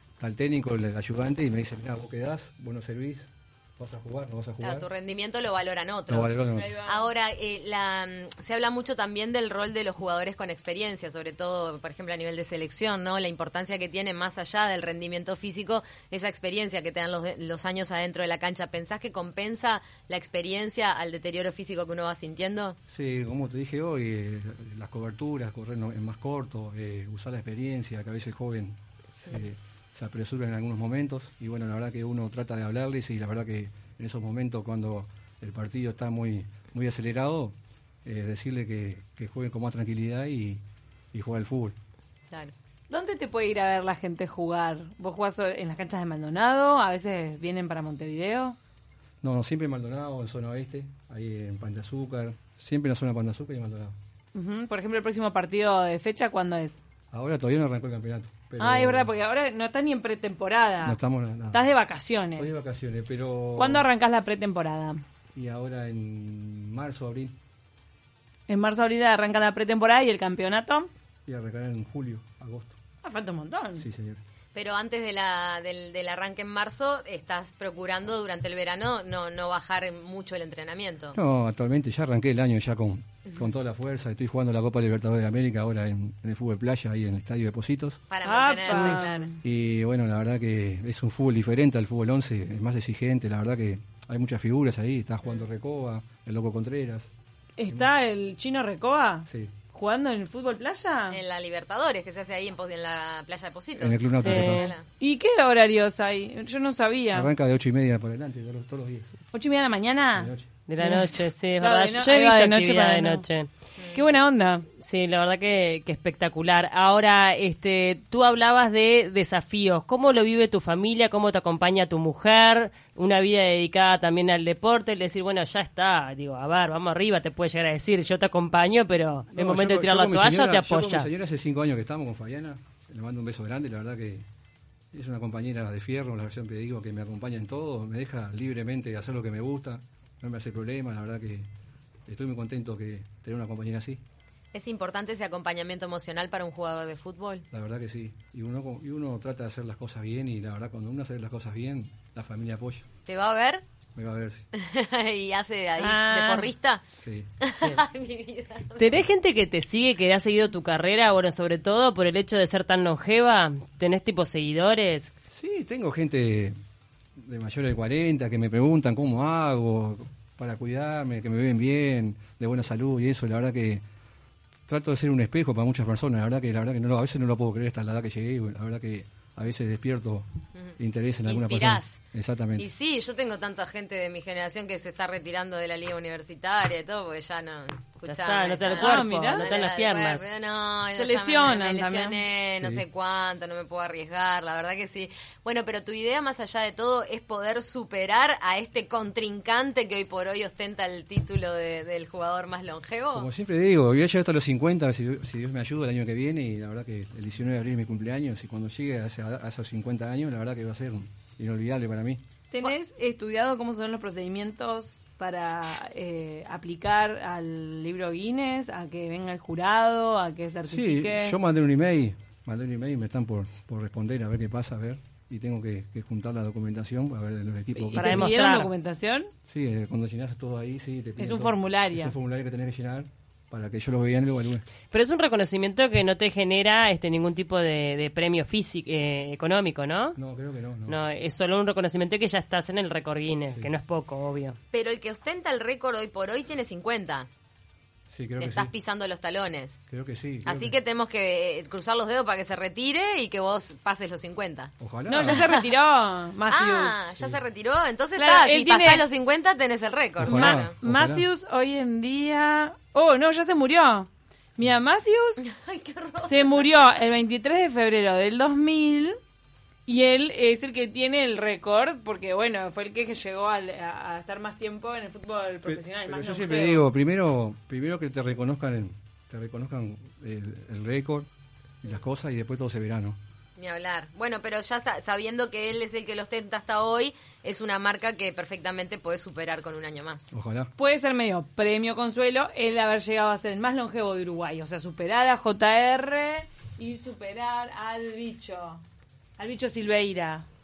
está el técnico, el ayudante, y me dice, mira, vos quedás, vos no servís, vas a jugar, no vas a jugar. Claro, tu rendimiento lo valoran otros. No, vale, no, no. Ahí va. Ahora, eh, la, mm, se habla mucho también del rol de los jugadores con experiencia, sobre todo, por ejemplo, a nivel de selección, ¿no? La importancia que tiene, más allá del rendimiento físico, esa experiencia que te dan los, de- los años adentro de la cancha. ¿Pensás que compensa la experiencia al deterioro físico que uno va sintiendo? Sí, como te dije hoy, eh, las coberturas, correr no- en más corto, eh, usar la experiencia, que a veces el joven eh, se apresura en algunos momentos. Y bueno, la verdad que uno trata de hablarles y la verdad que en esos momentos cuando el partido está muy, muy acelerado, eh, decirle que, que jueguen con más tranquilidad y, y jugar al fútbol. Claro. ¿Dónde te puede ir a ver la gente jugar? ¿Vos jugás en las canchas de Maldonado? ¿A veces vienen para Montevideo? No, no, siempre en Maldonado, en zona oeste, ahí en Pan de Azúcar, siempre en la zona de Pan de Azúcar y Maldonado. Ujú. Por ejemplo, el próximo partido de fecha, ¿cuándo es? Ahora todavía no arrancó el campeonato. pero Ah, es verdad, porque ahora no estás ni en pretemporada. no estamos nada. Estás de vacaciones. Estoy de vacaciones, pero... ¿Cuándo arrancás la pretemporada? Y ahora en marzo, abril, En marzo, abril arranca la pretemporada y el campeonato. y arrancará en julio, agosto. Ah, falta un montón. Sí, señor. Pero antes de la, del, del arranque en marzo, estás procurando durante el verano no, no bajar mucho el entrenamiento. No, actualmente ya arranqué el año ya con, con toda la fuerza. Estoy jugando la Copa Libertadores de América ahora en, en el fútbol playa, ahí en el Estadio de Positos. Para ¡Apa! mantenerte, claro. Y bueno, la verdad que es un fútbol diferente al fútbol 11, es más exigente. La verdad que hay muchas figuras ahí. Está jugando Recoba, el Loco Contreras. ¿Está el chino Recoba Mm. Sí. jugando en el fútbol playa? En la Libertadores, que se hace ahí en, Pos- en la playa de Positos. En el Club Náutico, Sí. claro. ¿Y qué horarios hay? Yo no sabía. Arranca de ocho y media para adelante, todos los- todos los días. ¿Ocho y media de la mañana? de noche. De la noche, sí, es Claro, verdad. de no- Yo he ahí va, visto de de noche noche para de no. noche. Qué buena onda. Sí, la verdad que, que espectacular. Ahora, este, tú hablabas de desafíos. ¿Cómo lo vive tu familia? ¿Cómo te acompaña tu mujer? Una vida dedicada también al deporte. El decir, bueno, ya está. Digo, a ver, vamos arriba. Te puede llegar a decir, yo te acompaño, pero No, es momento de yo con- tirar yo la con mi toalla o señora- te yo con mi apoya. señora hace cinco años que estamos con Fabiana. Le mando un beso grande, la verdad que Es una compañera de fierro, la versión que digo, que me acompaña en todo, me deja libremente hacer lo que me gusta, no me hace problema, la verdad que estoy muy contento que tener una compañera así. ¿Es importante ese acompañamiento emocional para un jugador de fútbol? La verdad que sí. Y uno, y uno trata de hacer las cosas bien y la verdad cuando uno hace las cosas bien, la familia apoya. ¿Te va a ver? Me va a ver, sí. y hace ahí Ah. de porrista. Sí. Ay, mi vida. ¿Tenés gente que te sigue, que ha seguido tu carrera, bueno, sobre todo por el hecho de ser tan longeva? ¿Tenés tipo seguidores? Sí, tengo gente de mayores de 40 que me preguntan cómo hago para cuidarme, que me ven bien, de buena salud y eso. La verdad que trato de ser un espejo para muchas personas. La verdad que, la verdad que no, lo- a veces no lo puedo creer hasta la edad que llegué. La verdad que a veces despierto interés en alguna Inspirás. persona. Exactamente. Y sí, yo tengo tanta gente de mi generación que se está retirando de la liga universitaria y todo, porque ya no. escuchame, está, no te da el ya cuerpo, no te dan las el piernas. cuerpo, no, Se no, ya me- lesionan Me, también. lesioné, no Sí. sé cuánto, no me puedo arriesgar, la verdad que sí. Bueno, pero tu idea más allá de todo es poder superar a este contrincante que hoy por hoy ostenta el título de- del jugador más longevo. Como siempre digo, yo llego hasta los 50, si, Dios- si Dios me ayuda el año que viene, y la verdad que el 19 de abril es mi cumpleaños, y cuando llegue a, esa- a esos 50 años, la verdad que va a ser inolvidable para mí. ¿Tenés estudiado cómo son los procedimientos para eh, aplicar al libro Guinness, a que venga el jurado, a que Sí, certifique? yo mandé un email, mandé un email, me están por, por responder a ver qué pasa, a ver, y tengo que, que juntar la documentación a ver de los equipos. ¿Y que- Para te demostrar. pidieron documentación? Sí, eh, cuando llenas todo ahí, sí, te piden un todo. formulario. Es un formulario que tenés que llenar para que yo lo vea y lo evalúe. Pero es un reconocimiento que no te genera este ningún tipo de, de premio físico, eh, económico, ¿no? No, creo que no, no. No, es solo un reconocimiento que ya estás en el récord Guinness, Sí. que no es poco, obvio. Pero el que ostenta el récord hoy por hoy tiene 50. Sí, creo Te que estás sí. pisando los talones. Creo que sí. creo Así que tenemos que eh, cruzar los dedos para que se retire y que vos pases los 50. Ojalá. No, ya se retiró, Matthews. Ah, ya se retiró. Entonces Claro, está, él si tiene- pasás los 50 tenés el récord. Ojalá. claro. Ojalá. Matthews hoy en día... Oh, no, ya se murió. Mira, Matthews Ay, qué horror. se murió el 23 de febrero del 2000 y él es el que tiene el récord porque, bueno, fue el que llegó al- a, a estar más tiempo en el fútbol Pe- profesional. pero más yo siempre longevo. digo, primero, primero que te reconozcan, el- te reconozcan el, el récord y las cosas y después todo se verá, ¿no? Ni hablar. Bueno, pero ya sa- sabiendo que él es el que los ostenta hasta hoy, es una marca que perfectamente podés superar con un año más. Ojalá. Puede ser medio premio consuelo el haber llegado a ser el más longevo de Uruguay. O sea, superar a JR y superar al bicho. Al bicho Silveira.